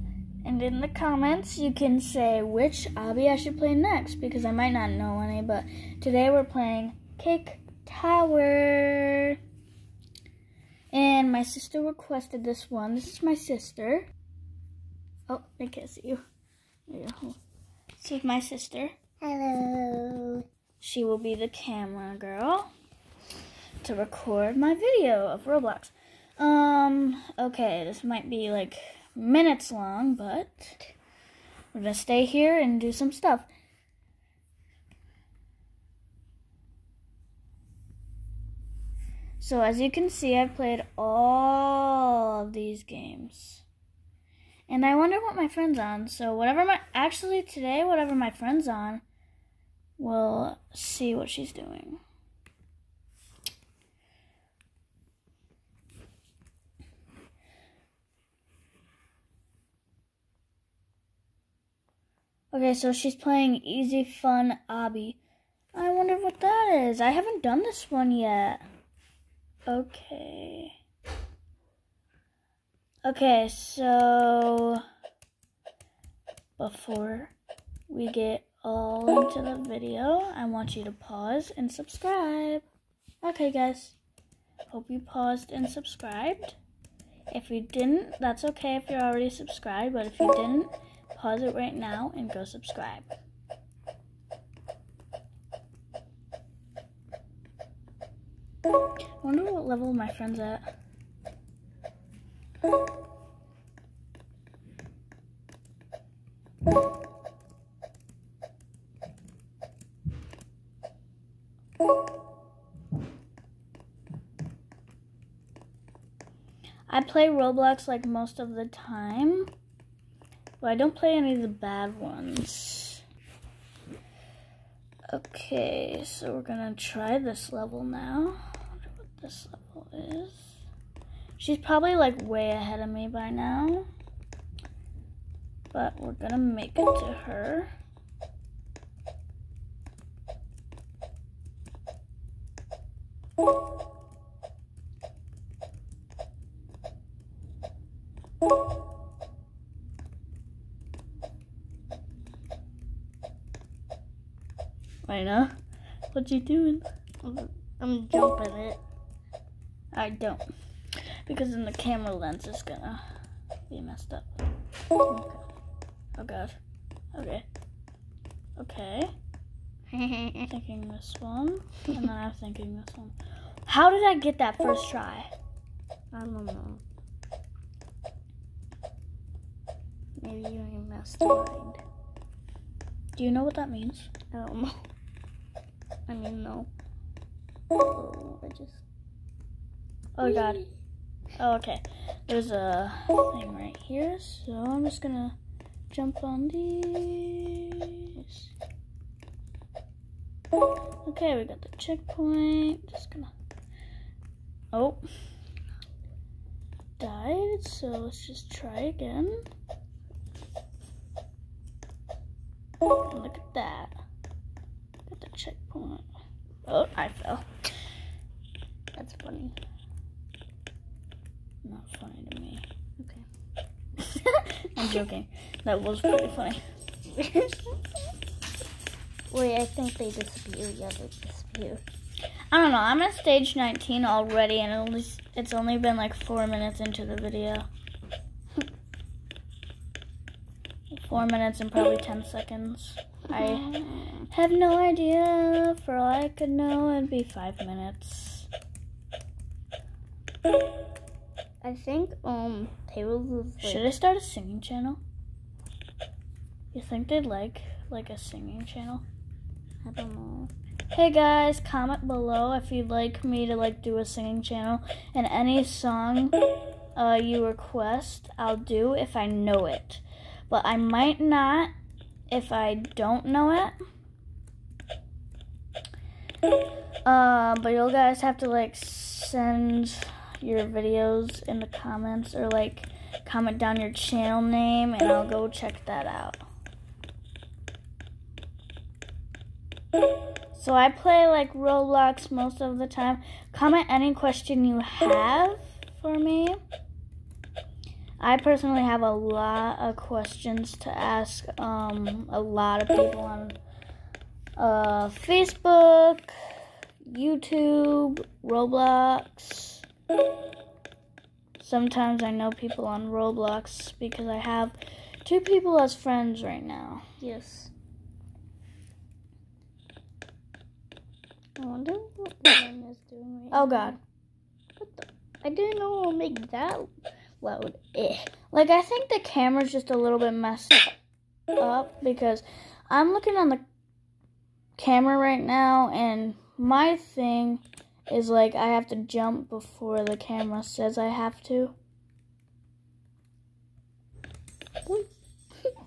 And in the comments, you can say which obby I should play next because I might not know any. But today we're playing Cake Tower. And my sister requested this one. This is my sister. Oh, I can't see you. There you go. This is my sister. Hello. She will be the camera girl to record my video of Roblox. Um, okay, this might be like minutes long, but we're gonna stay here and do some stuff. So as you can see, I've played all of these games. And I wonder what my friend's on. So whatever my, actually today, whatever my friend's on, we'll see what she's doing. Okay, so she's playing Easy Fun Obby. I wonder what that is. I haven't done this one yet. Okay. Okay, so before we get all into the video, I want you to pause and subscribe. Okay, guys. Hope you paused and subscribed. If you didn't, that's okay if you're already subscribed, but if you didn't, pause it right now and go subscribe. I wonder what level my friend's at. I play Roblox like most of the time. I don't play any of the bad ones. Okay, so we're gonna try this level now. what this level is. She's probably like way ahead of me by now. But we're gonna make it to her. I know. What you doing? I'm jumping it. I don't. Because then the camera lens is gonna be messed up. Okay. Oh god. Okay. Okay. thinking this one. And then I'm thinking this one. How did I get that first try? I don't know. Maybe you mastermind. Do you know what that means? I don't know. I mean, no. Oh, I just. Oh god. Oh, okay. There's a thing right here, so I'm just gonna jump on these. Okay, we got the checkpoint. Just gonna. Oh. Died, so let's just try again. Look at that. Oh, I fell. That's funny. Not funny to me. Okay. I'm joking. That was pretty funny. Wait, I think they disappear. Yeah, they disappear. I don't know. I'm at stage 19 already, and it's only been like four minutes into the video. Four minutes and probably 10 seconds. I have no idea. For all I could know, it'd be five minutes. I think um tables is like, Should I start a singing channel? You think they'd like like a singing channel? I don't know. Hey guys, comment below if you'd like me to like do a singing channel and any song uh, you request, I'll do if I know it. But I might not if I don't know it. Uh, but you'll guys have to like send your videos in the comments or like comment down your channel name and I'll go check that out. So I play like Roblox most of the time. Comment any question you have for me. I personally have a lot of questions to ask um, a lot of people on uh, Facebook, YouTube, Roblox. Sometimes I know people on Roblox because I have two people as friends right now. Yes. I wonder what one is doing right Oh now. god. I didn't know it would make that loud. Eh. Like I think the camera's just a little bit messed up because I'm looking on the camera right now and my thing is like I have to jump before the camera says I have to.